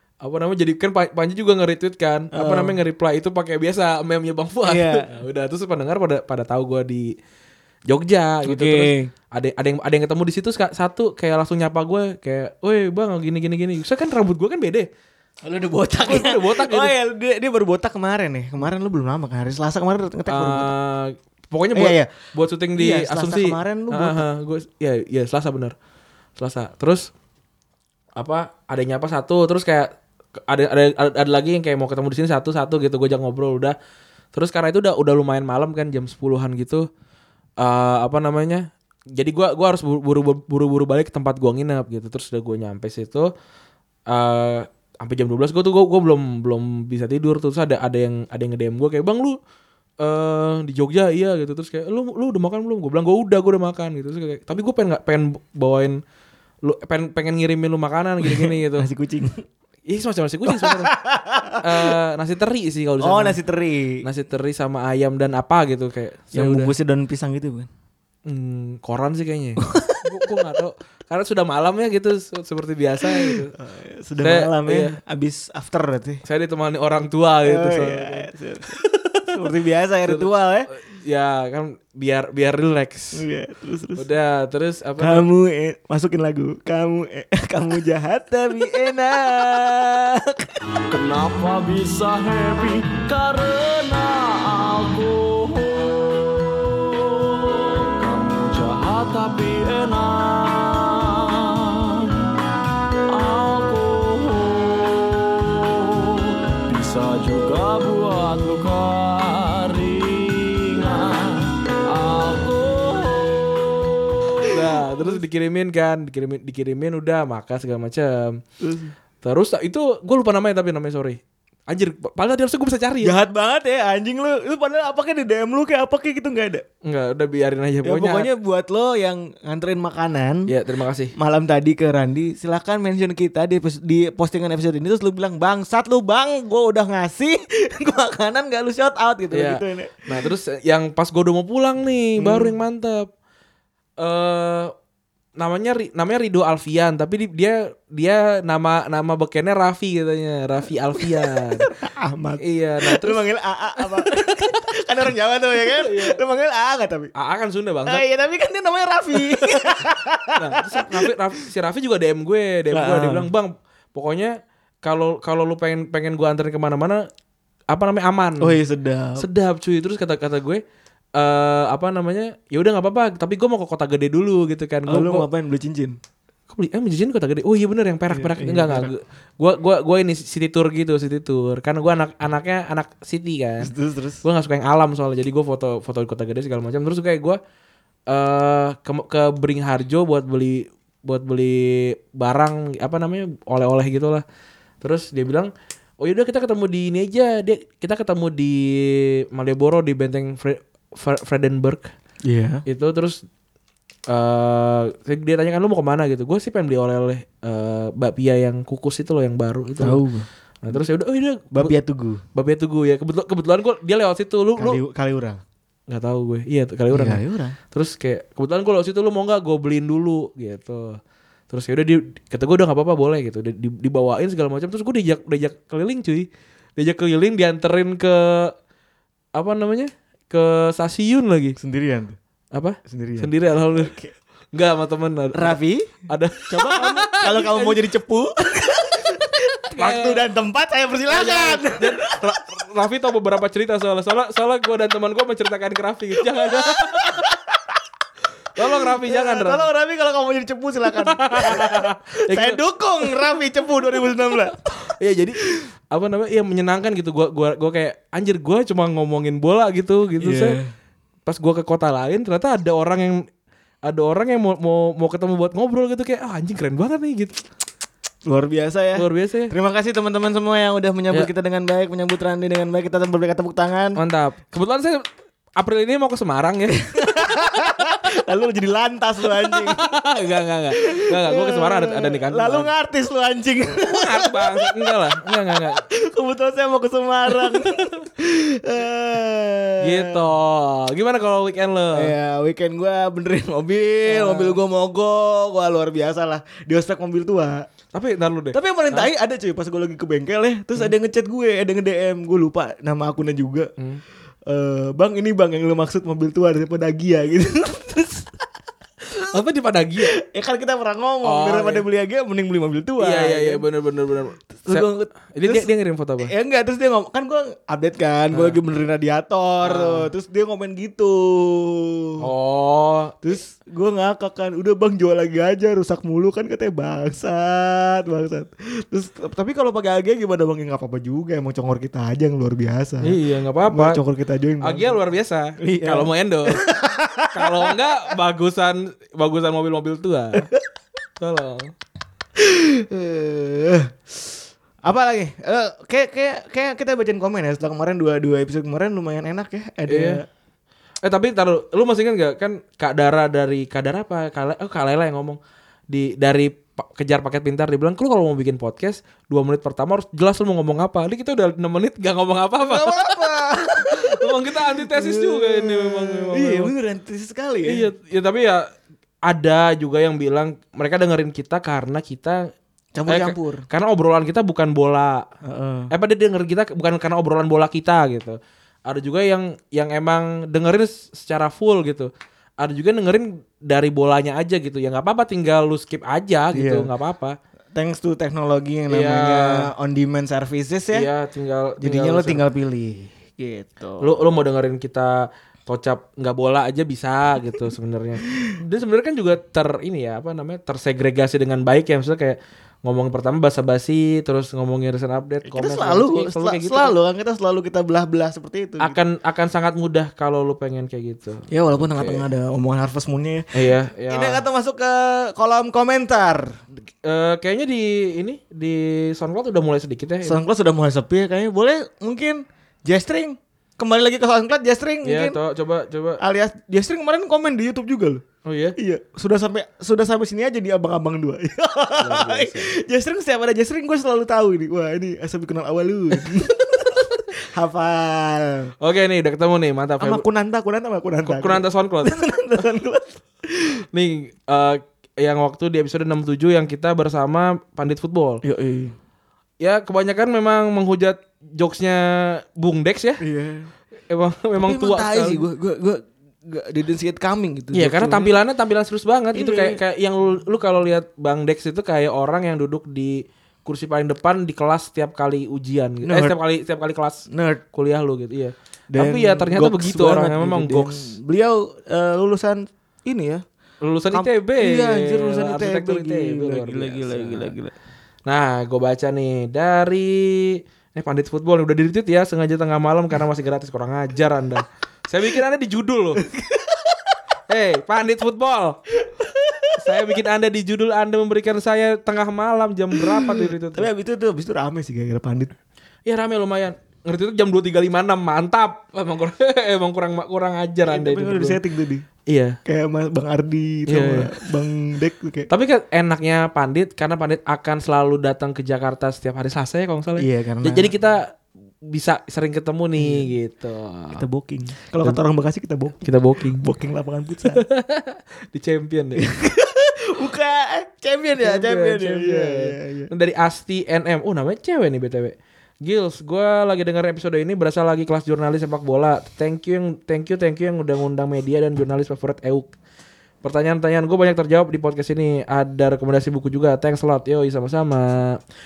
apa namanya jadi kan Pa- Panji juga nge-retweet kan apa namanya nge-reply itu pakai biasa meme-nya Bang Fuad Eh. Iya. udah terus pendengar pada pada tahu gue di Jogja gitu Oke. terus ada ada yang ada yang ketemu di situ ska- satu kayak langsung nyapa gue kayak, "Woi, Bang, gini gini gini." Saya kan rambut gue kan beda. Lu udah botak ya? Udah botak Oh Oh iya, dia, dia baru botak kemarin ya. Kemarin lu belum lama kan. Hari Selasa kemarin ngetek baru botak. Eh, pokoknya Iya, buat iya. buat syuting di Iya, Selasa asumsi kemarin lu Heeh, gua ya ya Selasa bener Selasa terus apa ada yang nyapa satu terus kayak ada ada ada, ada lagi yang kayak mau ketemu di sini satu satu gitu gue ngobrol udah terus karena itu udah udah lumayan malam kan jam 10-an gitu eh apa namanya jadi gua gua harus buru-buru buru-buru balik ke tempat gua nginep gitu terus udah gue nyampe situ eh sampai jam 12 gue tuh gue belum belum bisa tidur terus ada ada yang ada yang nge-DM gue kayak bang lu eh di Jogja iya gitu terus kayak lu lu udah makan belum gue bilang gue udah gue udah makan gitu terus kayak tapi gue pengen nggak pengen bawain lu pengen pengen ngirimin lu makanan gini gini gitu Nasi kucing. Ih semacam nasi kucing sebenarnya Eh, nasi teri sih kalau di oh, sana. nasi teri. nasi teri sama ayam dan apa gitu kayak yang Ya udah. bungkusnya daun pisang gitu bukan? Hmm, koran sih kayaknya gue nggak tahu karena sudah malam ya gitu se- seperti biasa gitu Oh, Sudah Saya- malam iya. ya. Abis after berarti. saya ditemani orang tua gitu Oh, soalnya. iya. Seperti biasa ya ritual ya. ya kan biar biar relax Iya, terus terus. udah terus apa Kamu eh, masukin lagu. Kamu eh, kamu jahat tapi enak. Kenapa bisa happy? Karena alkohol Kamu jahat tapi enak Alkohol Bisa juga buat luka ringan Alkohol nah, terus dikirimin kan dikirimin dikirimin udah makan segala macam terus ah, itu gue lupa namanya tapi namanya sorry anjir padahal dia harusnya gue bisa cari ya Jahat banget ya anjing lu. Lu padahal apa kayak di DM lu kayak apa kayak gitu nggak ada. nggak udah biarin aja Ya, pokoknya, pokoknya buat lo yang nganterin makanan ya terima kasih malam tadi ke Randi, silahkan mention kita di pos- di postingan episode ini terus lu bilang bangsat lu bang, gue udah ngasih makanan gak lu shout out gitu Iya. gitu ini. Nah Hmm. terus eh, yang pas gue udah mau pulang nih baru yang mantep. Eh namanya Ri- namanya Rido Alfian tapi di- dia dia nama nama bekennya Raffi katanya Raffi Alfian Ahmad. iya nah Lu terus manggil AA apa? kan orang Jawa tuh ya kan? Lu manggil AA gak tapi? AA kan Sunda bang Ah, iya tapi kan dia namanya Raffi. nah, terus Raffi, Raffi- si Raffi juga DM gue, DM gue Ah. dia bilang bang, pokoknya kalau kalau lu pengen pengen gue anterin kemana-mana, apa namanya aman, oh iya sedap. sedap cuy. Terus kata kata gue, eh apa namanya, ya udah nggak apa-apa, tapi gue mau ke kota gede dulu gitu kan. Gue Oh, lu mau, ngapain beli cincin? kok beli, eh cincin kota gede. Oh iya bener yang perak perak enggak enggak. Gue gue gue ini city tour gitu city tour, karena gue anak anaknya anak city kan Terus terus. gue gak suka yang alam soalnya jadi gue foto foto di kota gede segala macam terus kayak gue eh ke ke Beringharjo buat beli buat beli barang apa namanya oleh-oleh gitu lah terus dia bilang oh yaudah kita ketemu di ini aja dia kita ketemu di Malioboro di benteng Fre- Fre- Fredenberg Iya. itu terus eh dia tanya kan lu mau kemana gitu gue sih pengen beli oleh-oleh eh bakpia yang kukus itu loh yang baru itu Tahu. nah, terus ya udah oh yaudah Bapia Tugu. Babe Tugu ya kebetulan kebetulan gue dia lewat situ lu lu Kali Kaliurang. nggak tahu gue iya tuh, kali orang Kaliurang. terus kayak kebetulan gue lewat situ lu mau nggak gue beliin dulu gitu terus ya udah di kata gue udah nggak apa-apa boleh gitu Di- di- dibawain segala macam terus gue diajak diajak keliling cuy diajak keliling dianterin ke apa namanya ke stasiun lagi Sendirian tuh. apa Sendirian. sendiri alhamdulillah nggak sama temen ada, Raffi, ada coba kamu kalau kamu mau jadi cepu Waktu dan tempat saya persilakan. Dan Ra- Raffi tau beberapa cerita soalnya soalnya soalnya gue dan teman gue menceritakan ke Raffi gitu. jangan tolong Raffi jangan Raffi. Iya, Tolong Raffi Iya. kalau kamu mau jadi cepu silakan. Ya, saya gitu. dukung Raffi cepu 2019. Iya jadi apa namanya? Iya menyenangkan gitu. Gua gua gua kayak anjir gua cuma ngomongin bola gitu gitu. Iya. Saya, pas gua ke kota lain ternyata ada orang yang ada orang yang mau mau, mau ketemu buat ngobrol gitu kayak ah, anjing keren banget nih gitu. Luar biasa ya. Luar biasa ya. Terima kasih teman-teman semua yang udah menyambut Ya. kita dengan baik, menyambut Randy dengan baik. Kita berberikan tepuk tangan. Mantap. Kebetulan saya April ini mau ke Semarang ya. Lalu lu jadi lantas lu anjing. enggak enggak enggak. Enggak enggak gua ke Semarang ada kan? ada nikahan. Lalu ngartis lu anjing. ngat bang. Enggak lah. Enggak enggak enggak. Kebetulan saya mau ke Semarang. Eh. Gitu. Gimana kalau weekend lo? Ya, weekend gua benerin mobil, Ah. mobil gua mogok, wah luar biasa lah. Di ospek mobil tua. Tapi ntar lu deh. Tapi yang paling tai ada cuy pas gue lagi ke bengkel ya Terus ada yang Hmm. ngechat gue Ada yang nge-DM Gue lupa nama akunnya juga Eh, Bang ini bang yang lu maksud mobil tua daripada Agia gitu Terus Apa di Padagia? Ya kan kita pernah ngomong Oh, Daripada beli Agia mending beli mobil tua Iya iya iya kan? benar benar benar. Terus Saya- gua- Ini dia terus- dia Ah. ngirim foto apa? Ya enggak terus dia ngomong Kan gue update kan Gue lagi benerin radiator tuh. Terus dia ngomen gitu Ah. Oh, Terus gue ngakak kan Udah bang jual lagi aja Rusak mulu kan katanya bangsat Bangsat Terus Tapi kalau pakai Agia gimana bang Ya nggak apa-apa juga Emang congor kita aja yang luar biasa iya nggak Nggak, apa-apa. congor kita aja yang Agia luar biasa. Iya. Kalau mau endo. Kalau enggak bagusan bagusan mobil-mobil tua. Tolong. Eh, apa lagi? Eh, kayak kayak kayak kita bacain komen ya setelah kemarin dua dua episode kemarin lumayan enak ya ada Iya. Eh tapi taruh lu masih ingat nggak kan Kak Dara dari Kak Dara apa Kak Le- oh, Kak Lela yang ngomong di dari pa- kejar paket pintar dia bilang lu kalau mau bikin podcast dua menit pertama harus jelas lu mau ngomong apa ini kita udah 6 menit gak ngomong apa-apa apa? memang kita antitesis juga ini memang, memang, iya memang. beneran tesis sekali ya. Iya, ya tapi ya ada juga yang bilang mereka dengerin kita karena kita Campur-campur. eh, karena obrolan kita bukan bola. Eh pada dengerin kita bukan karena obrolan bola kita gitu. Ada juga yang yang emang dengerin s- secara full gitu. Ada juga yang dengerin dari bolanya aja gitu. Ya nggak apa-apa tinggal lu skip aja gitu, Iya. nggak apa-apa. Thanks to teknologi yang Iya. namanya on demand services ya. Iya, tinggal Jadinya lo lu tinggal pilih gitu. lu lu mau dengerin kita tocap nggak bola aja bisa gitu sebenarnya. Dan sebenarnya kan juga ter ini ya apa namanya tersegregasi dengan baik ya maksudnya kayak ngomong pertama basa-basi terus ngomongin recent update Kita segala selalu macam. Iya, sel- kayak gitu. kan. selalu kan kita selalu kita belah-belah seperti itu. gitu. akan akan sangat mudah kalau lu pengen kayak gitu. Ya walaupun tengah-tengah ada omongan harvest moonnya ya. Iya, ya. Ini kata masuk ke kolom komentar. Eh, kayaknya di ini di SoundCloud udah mulai sedikit ya. SoundCloud Iya. sudah mulai sepi ya, kayaknya. Boleh mungkin jestring kembali lagi ke SoundCloud jestring Iya, mungkin. to- coba coba. Alias jestring kemarin komen di YouTube juga loh. Oh iya. Iya, sudah sampai sudah sampai sini aja di abang-abang dua. iya, jestring setiap ada jestring gue selalu tahu ini. Wah, ini asal kenal awal lu. Hafal. Oke nih udah ketemu nih, mantap. Sama Kunanta, Kunanta sama Kunanta. Kunanta SoundCloud. Kunanta SoundCloud. Nih eh yang waktu di episode 67 yang kita bersama Pandit Football. Iya, Ya kebanyakan memang menghujat jokesnya Bung Dex ya. iya. Emang memang tua sekali. sih, gue gue gue gak didn't see it coming gitu. Iya karena Jokes-nya. tampilannya tampilan serius banget gitu Iya. kayak kayak yang lu, lu kalau lihat Bang Dex itu kayak orang yang duduk di kursi paling depan di kelas setiap kali ujian gitu. Eh Nerd. setiap kali setiap kali kelas nerd. kuliah lu gitu iya. Dan Tapi ya ternyata goks begitu banget orangnya memang gitu, Dan goks. Beliau eh, lulusan ini ya. Lulusan Kamp- ITB. Iya, anjir lulusan ITB. Arsitektur ITB, Gila, luar gila, gila, biasa. gila, gila. Nah, gue baca nih dari ini pandit football udah di retweet ya sengaja tengah malam karena masih gratis kurang ajar anda. Saya bikin anda di judul loh. Hey, pandit football. Saya bikin anda di judul anda memberikan saya tengah malam jam berapa di retweet? Tapi abis itu tuh abis itu rame sih gara-gara pandit. Ya rame lumayan. Ngerti itu jam 23.56 mantap. Emang kurang emang kurang kurang ajar Iya, anda Tapi itu. udah di berdua. setting tadi. Iya. Kayak Mas Bang Ardi Iya, sama iya. Bang Dek tuh kayak. Tapi kan enaknya Pandit karena Pandit akan selalu datang ke Jakarta setiap hari Selasa ya kalau nggak salah. Iya, karena- Ja- Jadi kita bisa sering ketemu nih gitu. Kita, Kita booking. Kalau kata orang Bekasi kita booking. booking Booking lapangan futsal. di champion deh. Bukan champion ya, champion, ya. Iya, iya, iya. Dari Asti NM. Oh, namanya cewek nih BTW. Gils, gue lagi denger episode ini berasa lagi kelas jurnalis sepak bola. Thank you yang thank you thank you yang udah ngundang media dan jurnalis favorit EUK. Pertanyaan-pertanyaan gue banyak terjawab di podcast ini. Ada rekomendasi buku juga. Thanks a lot. Yoi, sama-sama.